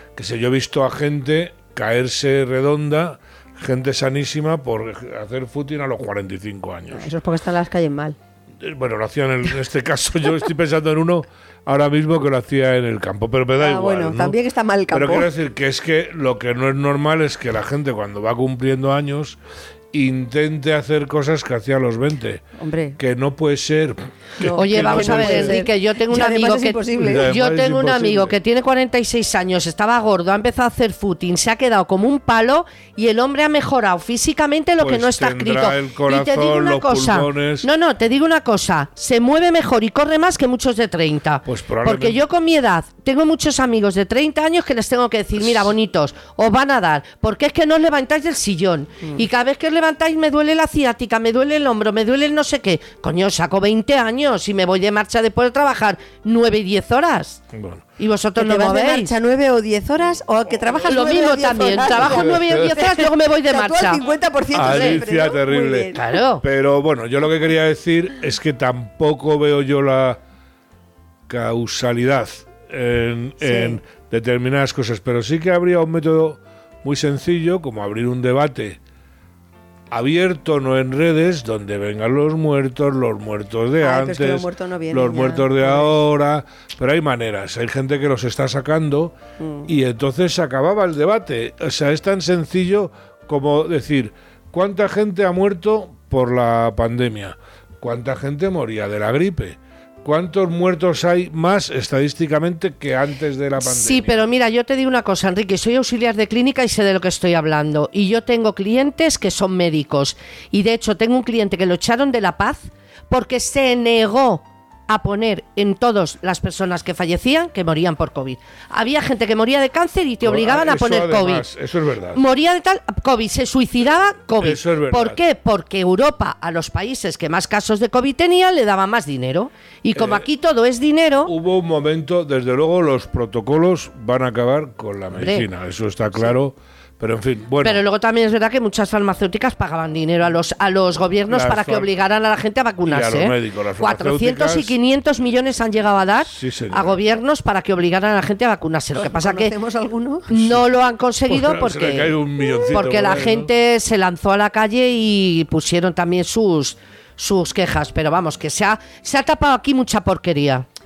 que sé, yo he visto a gente caerse redonda, gente sanísima por hacer footing a los 45 años. Eso es porque están las calles mal. Eh, Bueno, lo hacían en, en este caso. Yo estoy pensando en uno ahora mismo que lo hacía en el campo, pero me da Ah, igual. bueno, ¿no? también está mal el campo. Pero quiero decir que es que lo que no es normal es que la gente cuando va cumpliendo años intente hacer cosas que hacía a los 20. Hombre. Que no puede ser. Que- Oye, que vamos no a ver, puede ser. Enrique, yo tengo Y un además amigo es que imposible. Y además yo es tengo un imposible. amigo que tiene 46 años, estaba gordo, ha empezado a hacer footing, se ha quedado como un palo y el hombre ha mejorado físicamente lo que Pues no está tendrá escrito. el y te digo corazón, una los cosa, pulmones. no, no, te digo una cosa, se mueve mejor y corre más que muchos de 30. Pues probablemente. Porque yo con mi edad tengo muchos amigos de 30 años que les tengo que Pues decir, mira, bonitos, os van a dar, porque es que no os levantáis del sillón. Mm. Y cada vez que os levantáis me duele la ciática, me duele el hombro, me duele el no sé qué. Coño, saco 20 años y me voy de marcha después de trabajar 9 y 10 horas. Bueno, Y vosotros ¿Que no te vas de movéis. marcha nueve o diez horas o que trabajas Lo nueve o mismo diez también, horas? trabajo nueve o diez horas, luego me voy de O sea, tú al marcha. 50% siempre, Alicia, ¿no? Muy terrible. bien. Claro. Pero bueno, yo lo que quería decir es que tampoco veo yo la causalidad en, en determinadas cosas, pero sí que habría un método muy sencillo, como abrir un debate abierto, no en redes, donde vengan los muertos, los muertos de Ay, Ah, pero antes, es que los muertos no vienen los ya, Ah, muertos de pobre. ahora, pero hay maneras, hay gente que los está sacando Mm. y entonces se acababa el debate. O sea, es tan sencillo como decir, ¿cuánta gente ha muerto por la pandemia? ¿Cuánta gente moría de la gripe? ¿Cuántos muertos hay más estadísticamente que antes de la pandemia? Sí, pero mira, yo te digo una cosa, Enrique, soy auxiliar de clínica y sé de lo que estoy hablando. Y yo tengo clientes que son médicos. Y de hecho, tengo un cliente que lo echaron de La Paz porque se negó a poner en todas las personas que fallecían que morían por COVID. Había gente que moría de cáncer y te obligaban a Eso poner además, COVID. Eso es verdad. Moría de tal COVID, se suicidaba COVID. Eso es verdad. ¿Por qué? Porque Europa a los países que más casos de COVID tenían le daba más dinero. Y como Eh, aquí todo es dinero, Hubo un momento, desde luego los protocolos van a acabar con la medicina, eso está claro, pero en fin, bueno. Pero luego también es verdad que muchas farmacéuticas pagaban dinero a los a los gobiernos Las para que far- obligaran a la gente a vacunarse. y a los ¿eh? médicos, las 400 y farmacéuticas- 500 millones han llegado a dar Sí, señor. a gobiernos para que obligaran a la gente a vacunarse. Lo que pasa que ¿Conocemos alguno? no lo han conseguido Pues, se le porque cae un milloncito porque por la ahí, ¿no? gente se lanzó a la calle y pusieron también sus sus quejas, pero vamos, que se ha, se ha tapado aquí mucha porquería.